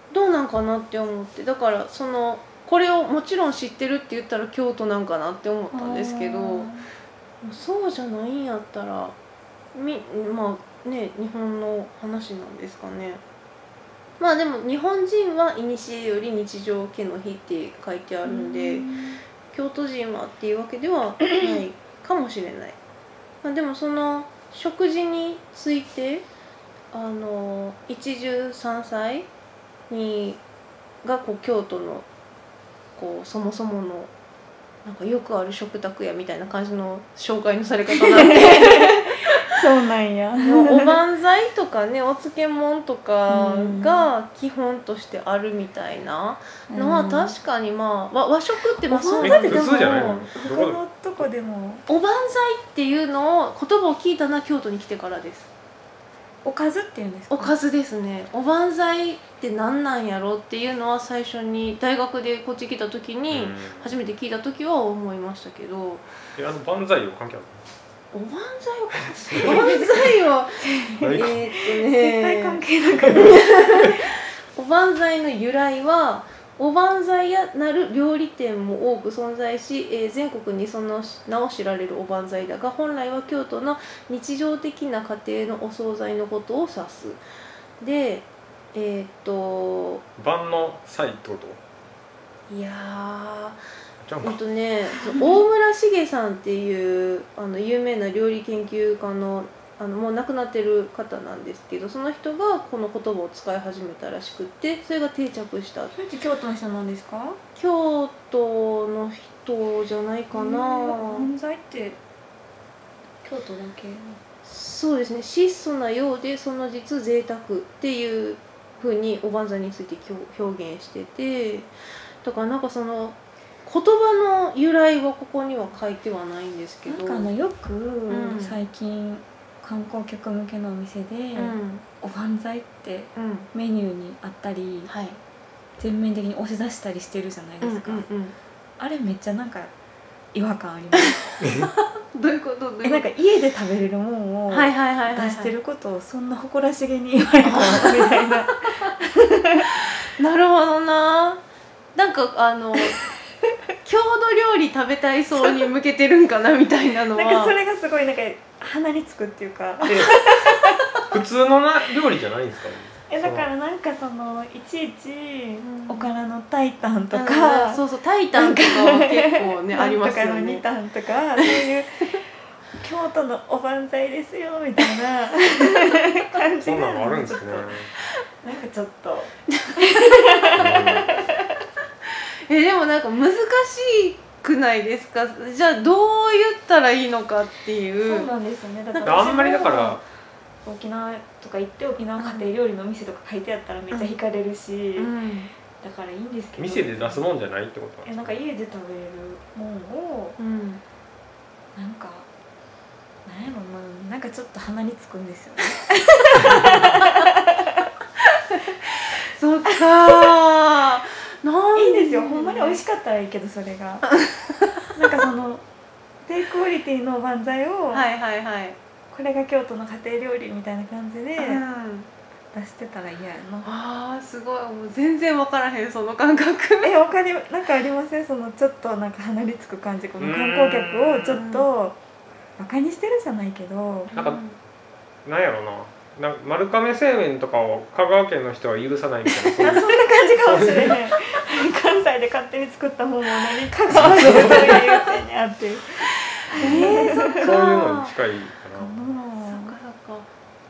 どうなんかなって思ってだからそのこれをもちろん知ってるって言ったら京都なんかなって思ったんですけどそうじゃないんやったらみまあね日本の話なんですかねまあでも日本人は古より日常家の日って書いてああるんで、京都人はっていうわけで はないかもしれない、まあ、でもその食事についてあの一汁三菜にがこう京都のこうそもそものなんかよくある食卓やみたいな感じの紹介のされ方なん でそうなん やもうおばんざいとかねお漬物とかが基本としてあるみたいなのは確かにまあ和和食ってまあおばそんうざないんってで普ででもも通じゃないのどこで他ものとこでもおばんざいっていうのを言葉を聞いたのは京都に来てからですおかずっていうんですかおかずですねおばんざいって何なんやろっていうのは最初に大学でこっち来た時にうん初めて聞いた時は思いましたけどえあの万歳よ関係あおばんざいをおばんざいはるえな いか絶対ーっとね関係なく ないおばんざいの由来はおばんざいやなる料理店も多く存在し、えー全国にその名を知られるおばんざいだが本来は京都の日常的な家庭のお惣菜のことを指すでえーっと万の歳ってこといやじゃ あーうんとね大村茂さんっていうあの有名な料理研究家のあのもう亡くなってる方なんですけどその人がこの言葉を使い始めたらしくってそれが定着したそれって京都の人なんですか京都の人じゃないかな、犯罪って京都だけそうですね質素なようでその実贅沢っていうふうにおばんざいについてきょ表現しててだからなんかその言葉の由来はここには書いてはないんですけなどんかあのよくん最近観光客向けのお店でうんおばんざいってうんメニューにあったりはい全面的に押し出したりしてるじゃないですかうんうん あれめっちゃなんか違和感ありますうんどういうことどういうことえなんか家で食べれるもんをはいはいはいはい、は出い、してることをそんな誇らしげに言われてもみた いななるほどななんかあ の郷土料理食べたいそうに向けてるんかなみたいなのはなんかそれがすごいなんか鼻につくっていうか普通のな料理じゃないんですかえだからなんかそのいちいちんおからのタイタンとなんかそうそう「タイタン」とかは結構ねなあんりとますかよの二ねタンとかそういう京都のおばんざいですよみたい な感じそんなのあがるんですね。なんかちょっとえでもなんか難しくないですかじゃあどう言ったらいいのかっていうそうなんですよね だうんあんまりだから沖縄とか行って沖縄家庭料理の店とか書いてあったらめっちゃ惹かれるし、うんだからいいんですけど店で出すもんじゃないってことえななんんでかすか。家で食べれるもんをうんなんかなんやろななんかちょっと鼻につくんですよねそっかーなん いいんですよほんまに美味しかったらいいけどそれ がなんかその低クオリティの万歳を、はいはいはい、これが京都の家庭料理みたいな感じでうん、出してたら嫌やな あーすごいもう全然分からへんその感覚えわかりなんかありませんそのちょっとなんか離れつく感じこの観光客をちょっとバカにしてるじゃないけどなんかなんやろな。なんか丸亀製麺とかを香川県の人は許さないみたいな。そういう あそんな感じかもしれない 関西で勝手に作ったものを何かが合わせるという点にあ ってるえー、そっかそういうのに近そっいかな。かなかそっか